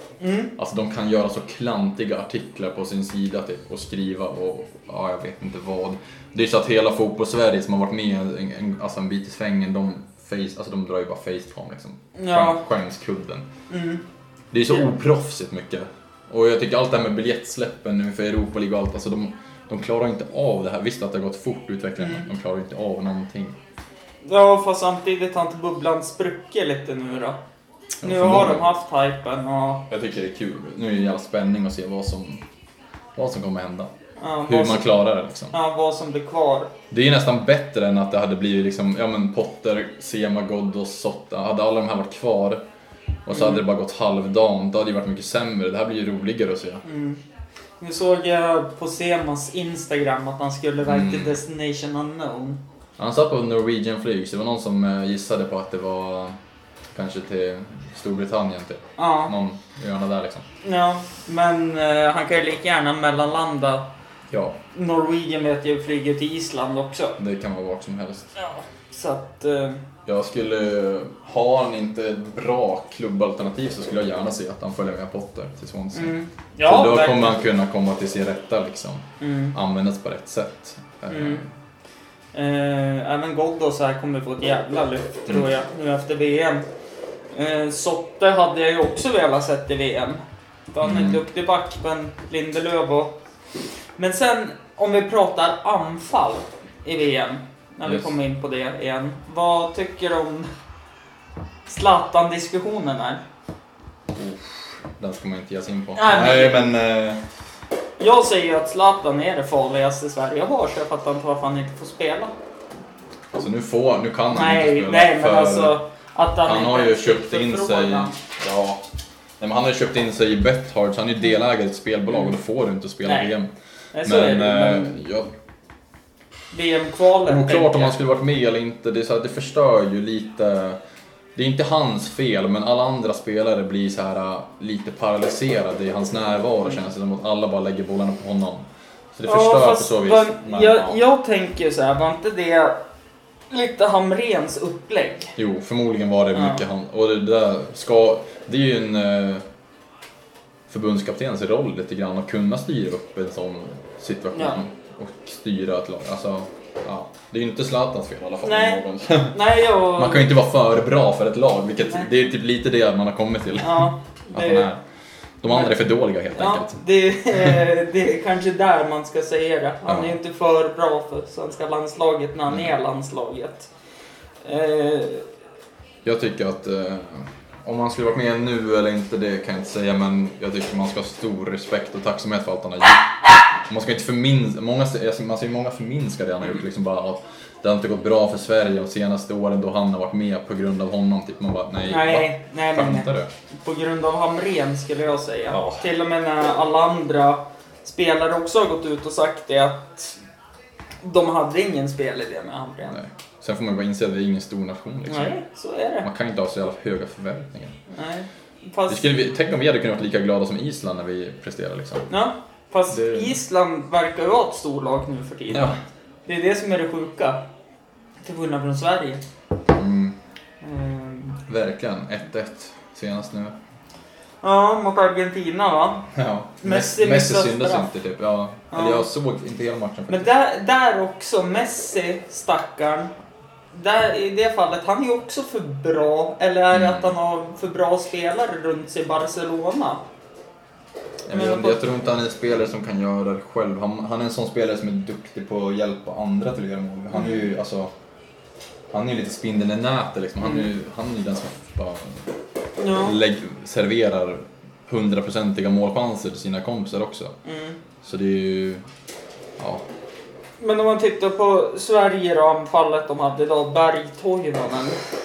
Mm. Alltså de kan göra så klantiga artiklar på sin sida typ och skriva och ja, jag vet inte vad. Det är så att hela fotbollssverige som har varit med en, en, alltså en bit i svängen, de, face, alltså de drar ju bara facepalm liksom. Ja. Skäms- Skämskudden. Mm. Det är så oproffsigt mycket. Och jag tycker allt det här med biljettsläppen nu för Europa League och allt, alltså de, de klarar inte av det här. Visst att det har gått fort utvecklingen, Mm. men de klarar inte av någonting. Ja, fast samtidigt har inte bubblan spruckit lite nu då. Nu förmodligen. har de haft hypen och... Jag tycker det är kul. Nu är det jävla spänning att se vad som, vad som kommer hända. Ja, Hur vad man som, klarar det liksom. ja, vad som blir kvar. Det är ju nästan bättre än att det hade blivit liksom, ja men Potter, Sema, Ghoddos, Sotta. Hade alla de här varit kvar och Mm. så hade det bara gått halvdant, då hade det varit mycket sämre. Det här blir ju roligare att se. Mm. Nu såg jag på Semas Instagram att han skulle iväg Mm. till Destination Unknown. Han satt på Norwegian flyg, så det var någon som eh, gissade på att det var kanske till Storbritannien typ. Ja, Någon öarna där liksom. ja. men eh, han kan ju lika gärna mellanlanda. Ja, Norwegian vet jag flyger till Island också. det kan vara vart som helst. Ja, så att... eh, Jag skulle, har han inte ett bra klubbalternativ så skulle jag gärna se att han följer med Potter till Swansea. Mm. För då verkligen. kommer han kunna komma till sin rätta liksom. Mm. Användas på rätt sätt. Eh, Mm. Eh, även Ghoddos här kommer få ett jävla lyft Mm. tror jag nu efter VM. Eh, Sotte hade jag ju också velat sett i VM. För han är Mm. en duktig back, men Lindelöf och... Men sen om vi pratar anfall i VM. När vi Yes. kommer in på det igen. Vad tycker du om Zlatan-diskussionen här? Den ska man inte ge sig in på. Nej, men... eh, Jag säger ju att Zlatan är det farligaste Sverige har så jag fattar inte varför han inte får spela. alltså nu får, nu kan han inte Nej, spela. nej men för- alltså att han, Han inte har ju ens köpt fick in sig... förfrågan. Ja. Nej, men han har ju köpt in sig i Bethard, så han är ju delägare i ett spelbolag och då får du inte spela Nej. VM. Nej, så är Men, det, ju, eh, men ja, VM-kvalet. oklart tänker om han jag. skulle varit med eller inte. Det, är så här, det förstör ju lite. Det är inte hans fel, men alla andra spelare blir så här äh, lite paralyserade i hans närvaro känns det som. Att alla bara lägger bollarna på honom. Så det förstör på fast så vis. vad- men, jag, ja. jag tänker så här, var inte det lite Hamrens upplägg. Jo, förmodligen var det Ja. mycket han... Och det där ska... Det är ju en eh, förbundskaptenens roll lite grann att kunna styra upp en sån situation. Ja. Och styra ett lag. Alltså, ja. Det är ju inte Zlatans fel i alla fall. Nej. Någon. Nej, jag... Man kan ju inte vara för bra för ett lag, vilket Nej. det är typ lite det man har kommit till. Ja, Att man är, det, de andra är för dåliga helt ja, enkelt. det, är- det är kanske där man ska säga det. Han Ja. Mm. är inte för bra för svenska landslaget när han är landslaget. Eh, Jag tycker att eh, om han skulle varit med nu eller inte, det kan jag inte säga, men jag tycker man ska ha stor respekt och tacksamhet för allt han har gjort. Man ska inte förminska, många, alltså, man ser ju många förminska det han har gjort, liksom bara att det har inte gått bra för Sverige de senaste åren då han har varit med på grund av honom. Typ man bara, nej, va? nej, nej, nej, Skämtar nej. du? På grund av Hamren skulle jag säga. Ja. Till och med när alla andra spelare också har gått ut och sagt det att de hade ingen spelidé med Hamren. Nej. Sen får man ju bara inse att vi är ingen stor nation liksom. Nej, så är det. Man kan ju inte ha så jävla höga förväntningar. Nej. Vi Fast, skulle, vi- tänk om vi hade kunnat vara lika glada som Island när vi presterar liksom. ja, fast Det- Island verkar ju vara ett storlag nu för tiden. Ja. Det är det som är det sjuka. Till skillnad från Sverige. Mm, Ehm, verkligen. 1-1 senast nu. Ja, mot Argentina va? Ja. Messi Messi, missar Messi syndas straff. inte typ. Ja. Ja. Eller jag såg inte hela matchen Men faktiskt. där, där också, Messi, stackarn. Där, I det fallet, han är ju också för bra. Eller är det Mm. att han har för bra spelare runt sig i Barcelona? Jag, vet inte, jag tror inte han är en spelare som kan göra det själv. Han, han är en sån spelare som är duktig på att hjälpa andra till att göra mål. Han är ju alltså... Han är ju lite spindeln i nätet liksom. Han är ju han är ju den som bara Ja. lägg, serverar hundraprocentiga målchanser till sina kompisar också. Mm. Så det är ju... Ja. Men om man tittar på Sverige då, anfallet de hade idag, Bergtoivonen.